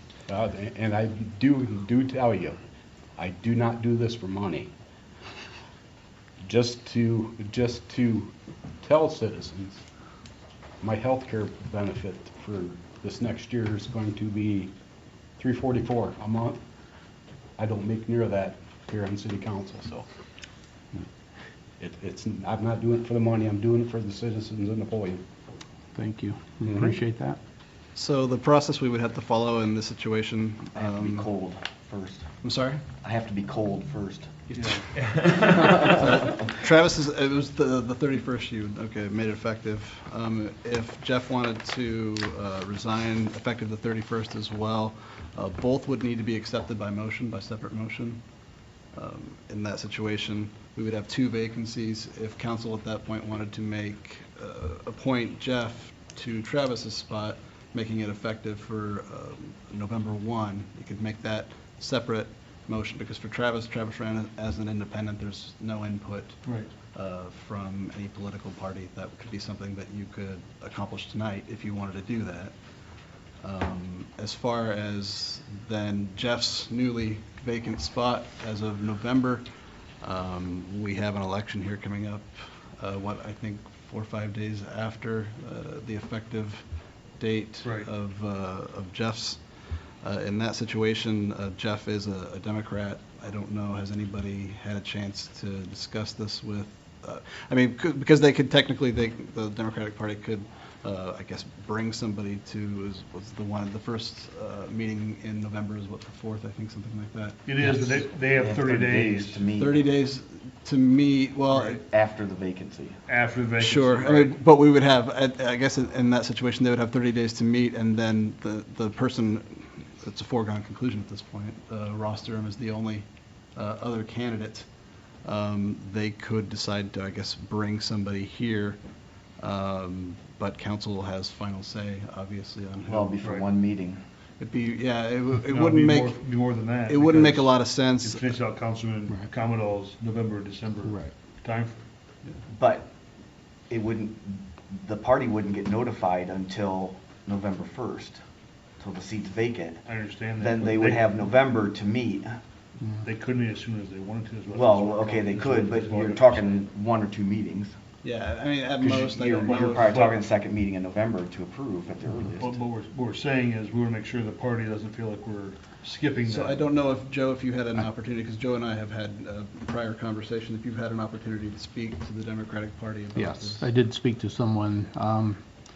Uh, And I do, do tell you, I do not do this for money. Just to, just to tell citizens, my healthcare benefit for this next year is going to be three forty-four a month. I don't make near that here on city council, so. It, it's, I'm not doing it for the money, I'm doing it for the citizens and the Napoleon. Thank you. Mhm. Appreciate that. So the process we would have to follow in this situation, I have to be um, cold first. I'm sorry? I have to be cold first. Travis is, it was the, the 31st you, okay, made it effective. Um, If Jeff wanted to uh, resign effective the 31st as well, uh, both would need to be accepted by motion, by separate motion. Um, In that situation, we would have two vacancies. If council at that point wanted to make, uh, appoint Jeff to Travis's spot, making it effective for um, November 1, you could make that separate motion, because for Travis, Travis ran as an independent, there's no input uh, from any political party. That could be something that you could accomplish tonight if you wanted to do that. Um, As far as then Jeff's newly vacant spot as of November, um, we have an election here coming up, uh, what, I think, four or five days after uh, the effective date Right. of uh, of Jeff's. Uh, In that situation, uh, Jeff is a a Democrat. I don't know, has anybody had a chance to discuss this with, uh, I mean, could- because they could technically, they, the Democratic Party could, uh, I guess, bring somebody to, was- was the one, the first uh, meeting in November is what, the 4th, I think, something like that. It is, they, they have thirty days To meet. 30 days to meet, well, After the vacancy. after the vacancy. Sure, I mean, but we would have, I I guess in- in that situation, they would have 30 days to meet, and then the, the person, it's a foregone conclusion at this point, uh, Ross Durham is the only uh, other candidate. Um, They could decide to, I guess, bring somebody here, um, but council has final say, obviously, on Well, it'll who. be for Right. one meeting. It'd be, yeah, it wou- it No, it'd wouldn't be make, more- Be more than that. it wouldn't make a because lot of it's sense. Finish out Councilman Right. Commodore's November, December Right. time. But it wouldn't, the party wouldn't get notified until November first, till the seat's vacant. I understand that. Then but they would have November to meet. They could meet as soon as they wanted to as well. Well, okay, they could, but you're talking one or two meetings. Yeah, I mean, at 'Cause most, I You're don't you're know. probably talking second meeting in November to approve at the What, earliest. what we're, what we're saying is we want to make sure the party doesn't feel like we're skipping So that. I don't know if, Joe, if you had an opportunity, because Joe and I have had a prior conversation, if you've had an opportunity to speak to the Democratic Party about Yes, this. I did speak to someone um,